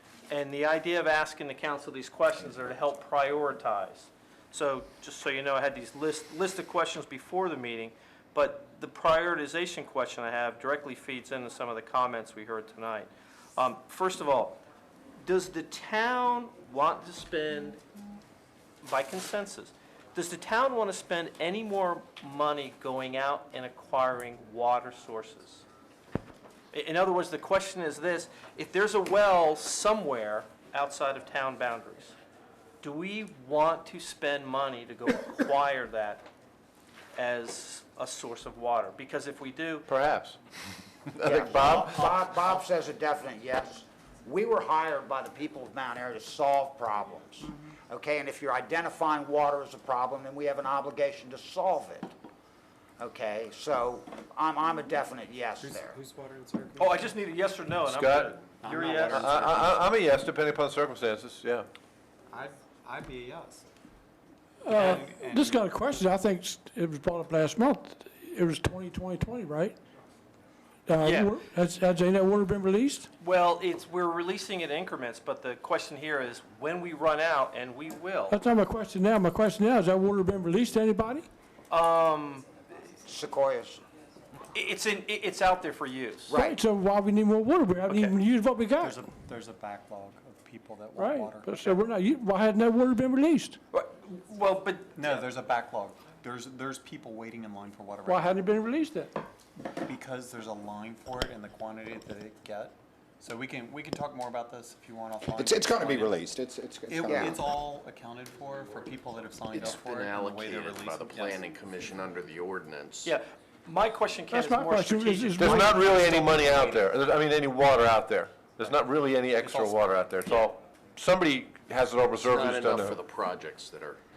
and the idea of asking the council these questions are to help prioritize. So just so you know, I had these list, list of questions before the meeting, but the prioritization question I have directly feeds into some of the comments we heard tonight. Um, First of all, does the town want to spend, by consensus, does the town want to spend any more money going out and acquiring water sources? I- In other words, the question is this, if there's a well somewhere outside of town boundaries, do we want to spend money to go acquire that as a source of water? Because if we do, Perhaps. I Yeah, think Bob, Bob, Bob says a definite yes. We were hired by the people of Mount Air to solve problems, Mm-hmm. okay? And if you're identifying water as a problem, then we have an obligation to solve it, okay? So I'm, I'm a definite yes there. Who's water and sewer? oh, I just need a yes or no, and I'm Scott? good. You're a I'm not I, yes? water. Uh-uh. I, I- I'm a yes, depending upon circumstances, yeah. I'd, I'd be a yes. Uh, And- and- Just got a question. I think s- it was brought up last month. It was 20, 20, 20, right? Uh, Yeah. wa- Has, has any of that water been released? Well, it's, we're releasing it in increments, but the question here is, when we run out, and we will, That's not my question now. My question now, has that water been released to anybody? um, Sequoias, i- it's in, i- it's out there for use. Right. So why we need more water? We haven't Okay. even used what we There's got, a, there's a backlog of people that want right? water. But So we're not, u- why hadn't that water been released? Well, but No, there's a backlog. There's, there's people waiting in line for water Why right hadn't it been released then? now because there's a line for it and the quantity that it get. So we can, we can talk more about this if you want offline. It's, it's gonna be Find it. released, it's, it's. it's It, gonna be- it's all accounted for, for people that have signed up It's for been it and the way they allocated release by the it. Yes. planning commission under the ordinance. Yeah, my question, Ken, That's is my more question, is- strategic. is There's Why- not really any money out there, There's- I mean, any water out there. There's not really any extra all- water out there, it's all, somebody has it all reserved, Not who's done enough for it. the projects that are,